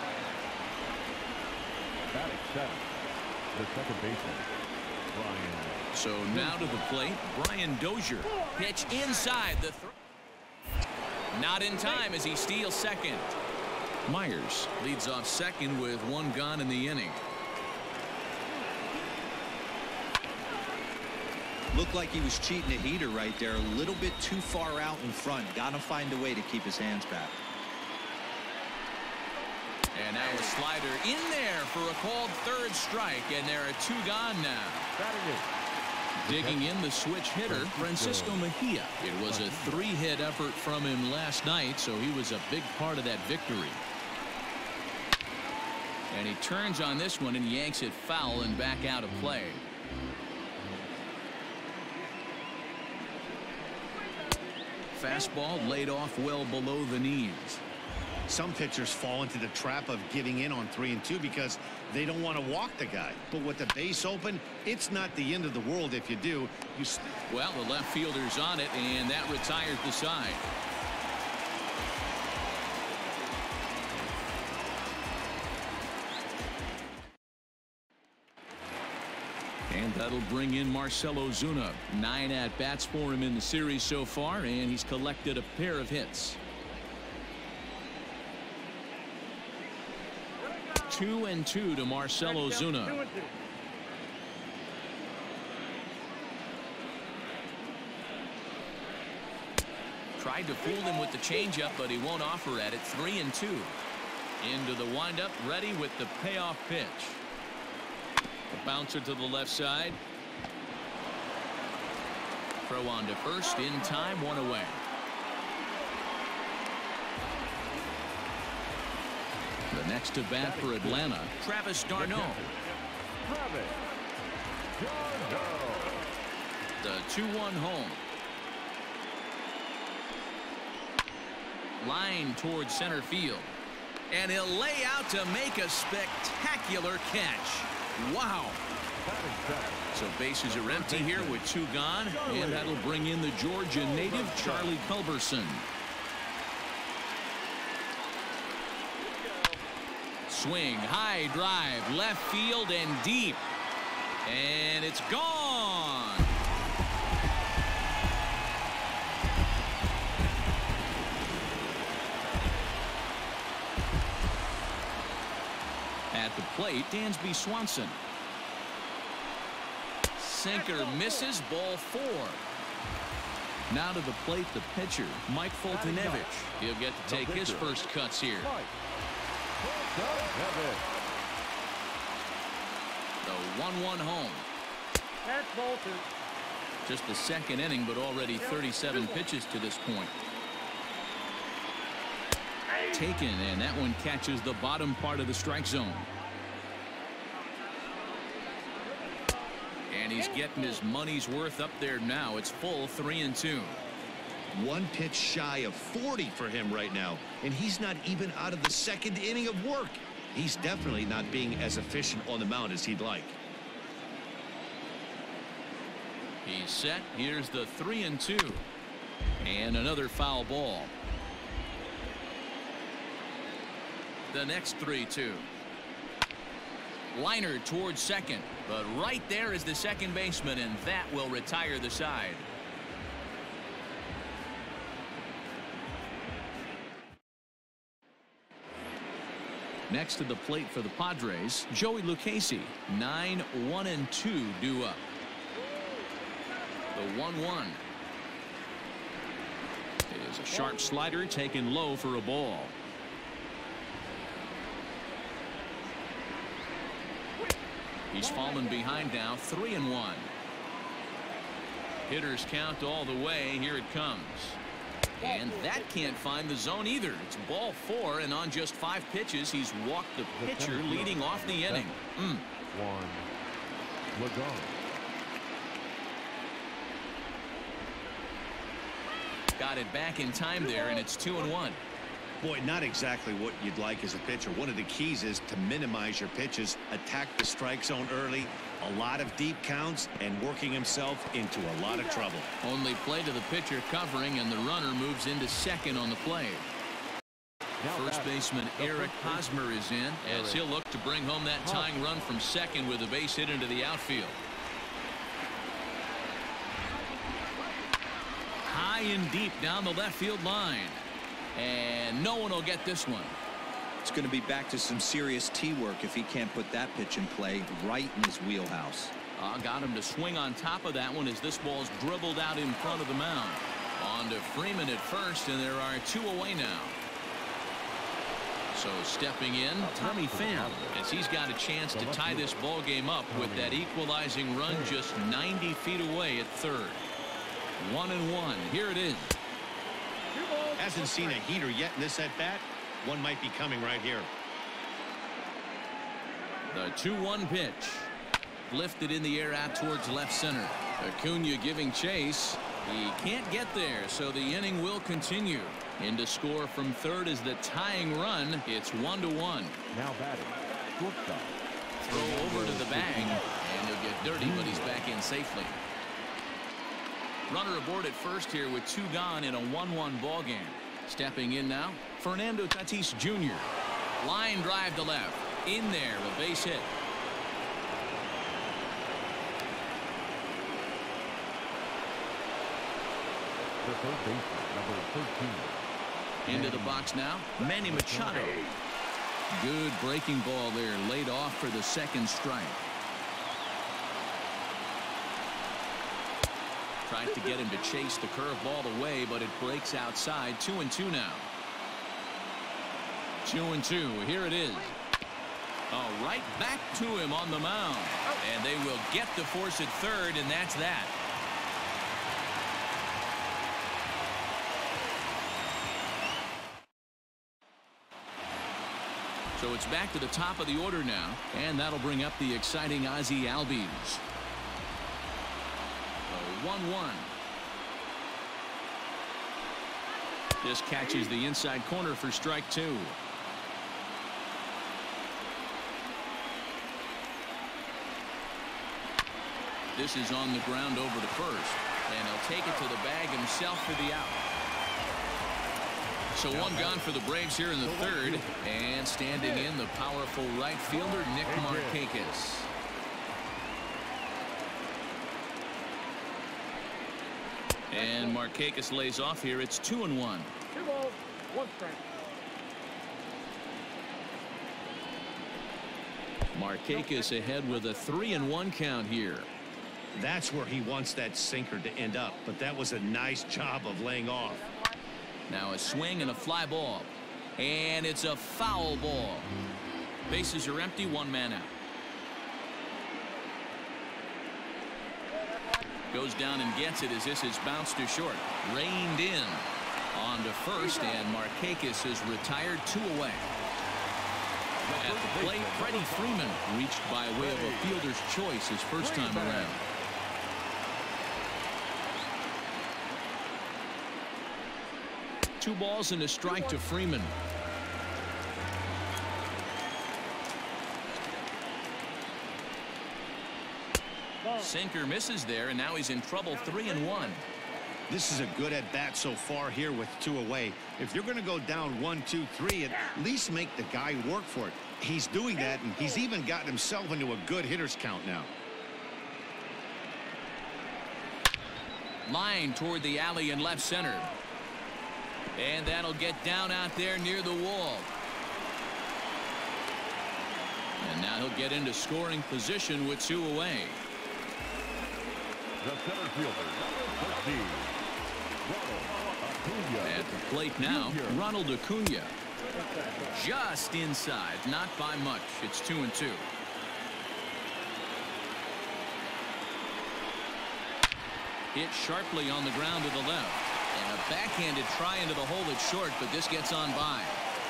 Batting seven. The second baseman, Brian. So now to the plate, Brian Dozier. Pitch inside the Not in time as he steals second. Myers leads off second with one gone in the inning. Looked like he was cheating a heater right there. A little bit too far out in front. Got to find a way to keep his hands back. And now a slider in there for a called third strike. And there are two gone now. Digging in the switch hitter, Francisco Mejia. It was a three-hit effort from him last night, so he was a big part of that victory. And he turns on this one and yanks it foul and back out of play. Fastball laid off well below the knees. Some pitchers fall into the trap of giving in on three and two because they don't want to walk the guy. But with the base open, it's not the end of the world if you do. You well, the left fielder's on it, and that retires the side. And that'll bring in Marcell Ozuna. Nine at-bats for him in the series so far, and he's collected a pair of hits. Two and two to Marcell Ozuna. Tried to fool him with the changeup, but he won't offer at it. Three and two. Into the windup, ready with the payoff pitch. Bouncer to the left side. Throw on to first in time, one away. The next to bat for Atlanta, Travis d'Arnaud. The 2-1 home. Line towards center field. And he'll lay out to make a spectacular catch. Wow. So bases are empty here with two gone. And that'll bring in the Georgia native Charlie Culberson. Swing, high drive, left field and deep. And it's gone. Plate, Dansby Swanson. Sinker misses ball four. Now to the plate the pitcher Mike Foltynewicz. He'll get to take his first cuts here. The 1-1 home. That's Bolton. Just the second inning but already 37 pitches to this point. Taken and that one catches the bottom part of the strike zone. And he's getting his money's worth up there now. It's full three and two. One pitch shy of 40 for him right now, and he's not even out of the second inning of work. He's definitely not being as efficient on the mound as he'd like. He's set. Here's the three and two. And another foul ball. The next 3-2. Liner towards second, but right there is the second baseman, and that will retire the side. Next to the plate for the Padres, Joey Lucchesi, 9 1 and 2 due up. The 1 1. It is a sharp slider taken low for a ball. He's fallen behind now 3 and 1. Hitters count all the way. Here it comes. And that can't find the zone either. It's ball four, and on just five pitches, he's walked the pitcher leading off the inning. Mm. One. Got it back in time there, and it's two and one. Boy, not exactly what you'd like as a pitcher. One of the keys is to minimize your pitches, attack the strike zone early, a lot of deep counts, and working himself into a lot of trouble. Only play to the pitcher covering, and the runner moves into second on the play. First baseman Eric Hosmer is in as he'll look to bring home that tying run from second with a base hit into the outfield. High and deep down the left field line. And no one will get this one. It's going to be back to some serious T work if he can't put that pitch in play right in his wheelhouse. Uh, got him to swing on top of that one as this ball's dribbled out in front of the mound. On to Freeman at first, and there are two away now. So stepping in, Tommy Pham, as he's got a chance to tie this ball game up with that equalizing run just 90 feet away at third. One and one. Here it is. Hasn't seen a heater yet in this at bat. One might be coming right here. The 2-1 pitch. Lifted in the air out towards left center. Acuna giving chase. He can't get there, so the inning will continue. In to score from third is the tying run. It's one to one. Now batting. Shortstop. Throw over to the bag, and he'll get dirty, but he's back in safely. Runner aboard at first here with two gone in a 1-1 ball game. Stepping in now, Fernando Tatis Jr. Line drive to left. In there, a base hit. The third baseman, number 13. Into the box now, Manny Machado. Good breaking ball there, laid off for the second strike. Tried to get him to chase the curveball away, but it breaks outside. Two and two now. Two and two. Here it is. Oh, right back to him on the mound. And they will get the force at third, and that's that. So it's back to the top of the order now, and that'll bring up the exciting Ozzie Albies. The 1-1. This catches the inside corner for strike two. This is on the ground over to first, and he'll take it to the bag himself for the out. So one gone for the Braves here in the third. And standing in the powerful right fielder, Nick Markakis. And Markakis lays off here. It's two and one. Two balls, one strike. Markakis ahead with a three and one count here. That's where he wants that sinker to end up. But that was a nice job of laying off. Now a swing and a fly ball. And it's a foul ball. Bases are empty, one man out. Goes down and gets it as this is bounced to short. Reined in. On to first, and Markakis is retired two away. At the plate, Freddie Freeman reached by way of a fielder's choice his first time around. Two balls and a strike to Freeman. Sinker misses there, and now he's in trouble three and one. This is a good at bat so far here with two away. If you're going to go down one, two, three, at least make the guy work for it. He's doing that, and he's even gotten himself into a good hitter's count now. Line toward the alley in left center. And that'll get down out there near the wall. And now he'll get into scoring position with two away. The center fielder, number 13, Ronald Acuna. At the plate now, Ronald Acuna. Just inside, not by much. It's two and two. Hit sharply on the ground to the left. And a backhanded try into the hole that's short, but this gets on by.